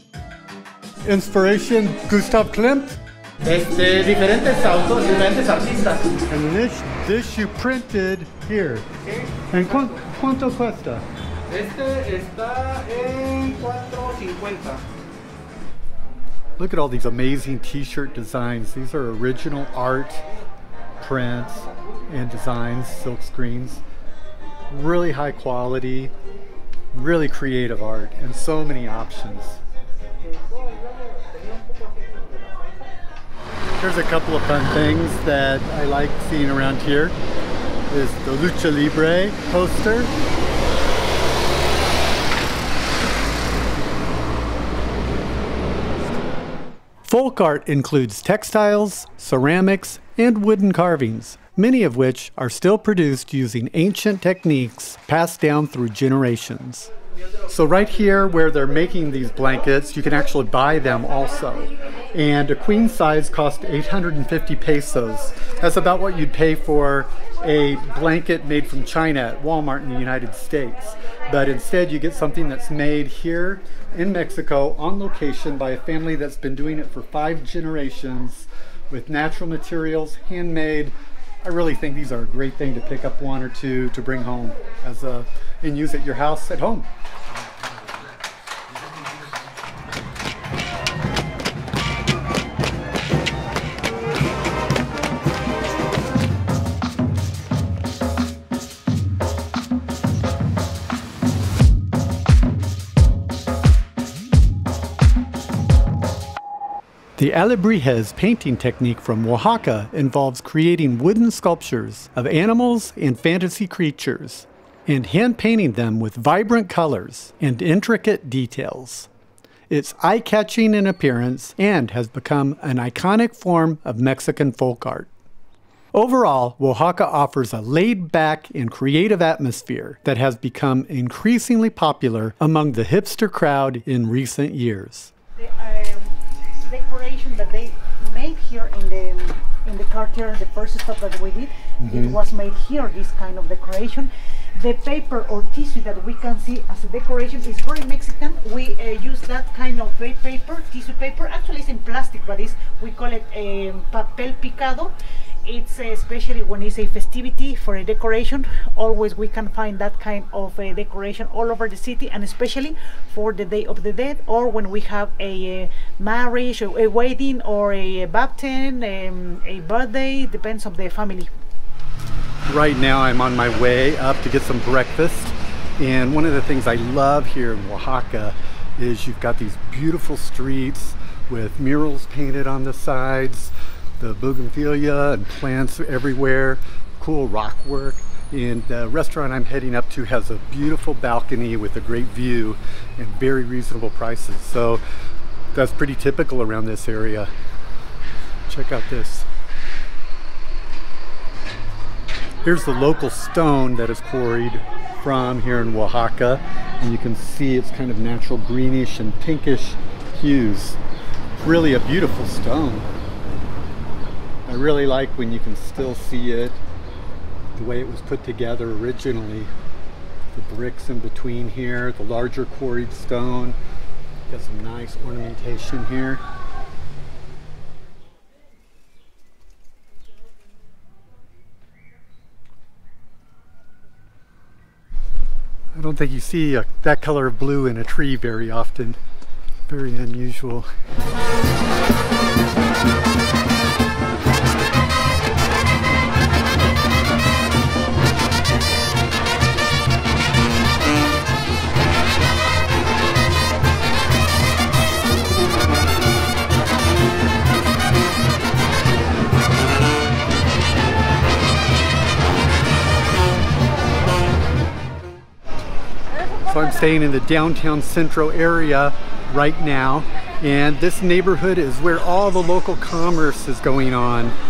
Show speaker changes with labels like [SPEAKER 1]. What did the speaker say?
[SPEAKER 1] Inspiration Gustav Klimt.
[SPEAKER 2] Este, diferentes autos, diferentes artistas.
[SPEAKER 1] And this, this you printed here. And cu- cuánto cuesta?
[SPEAKER 2] Este está en 4.50.
[SPEAKER 1] Look at all these amazing t-shirt designs. These are original art prints and designs, silk screens. Really high quality, really creative art, and so many options. Here's a couple of fun things that I like seeing around here. Is the Lucha Libre poster. Folk art includes textiles, ceramics, and wooden carvings, many of which are still produced using ancient techniques passed down through generations. So, right here where they're making these blankets, you can actually buy them also. And a queen size cost 850 pesos. That's about what you'd pay for a blanket made from China at Walmart in the United States. But instead, you get something that's made here in Mexico on location by a family that's been doing it for five generations with natural materials, handmade. I really think these are a great thing to pick up one or two to bring home as a and use at your house at home. The Alebrijes painting technique from Oaxaca involves creating wooden sculptures of animals and fantasy creatures and hand painting them with vibrant colors and intricate details. It's eye catching in appearance and has become an iconic form of Mexican folk art. Overall, Oaxaca offers a laid back and creative atmosphere that has become increasingly popular among the hipster crowd in recent years.
[SPEAKER 3] Decoration that they made here in the in the Cartier, the first stop that we did, it was made here. This kind of decoration. The paper or tissue that we can see as a decoration is very Mexican. We uh, use that kind of paper, tissue paper. Actually, it's in plastic, but it's we call it um, papel picado. It's uh, especially when it's a festivity for a decoration. Always we can find that kind of uh, decoration all over the city, and especially for the Day of the Dead, or when we have a uh, marriage, or a wedding, or a baptism, um, a birthday. Depends on the family.
[SPEAKER 1] Right now, I'm on my way up to get some breakfast. And one of the things I love here in Oaxaca is you've got these beautiful streets with murals painted on the sides, the bougainvillea and plants everywhere, cool rock work. And the restaurant I'm heading up to has a beautiful balcony with a great view and very reasonable prices. So that's pretty typical around this area. Check out this. Here's the local stone that is quarried from here in Oaxaca. And you can see it's kind of natural greenish and pinkish hues. Really a beautiful stone. I really like when you can still see it the way it was put together originally. The bricks in between here, the larger quarried stone. Got some nice ornamentation here. I don't think you see a, that color of blue in a tree very often. Very unusual. Staying in the downtown central area right now. And this neighborhood is where all the local commerce is going on.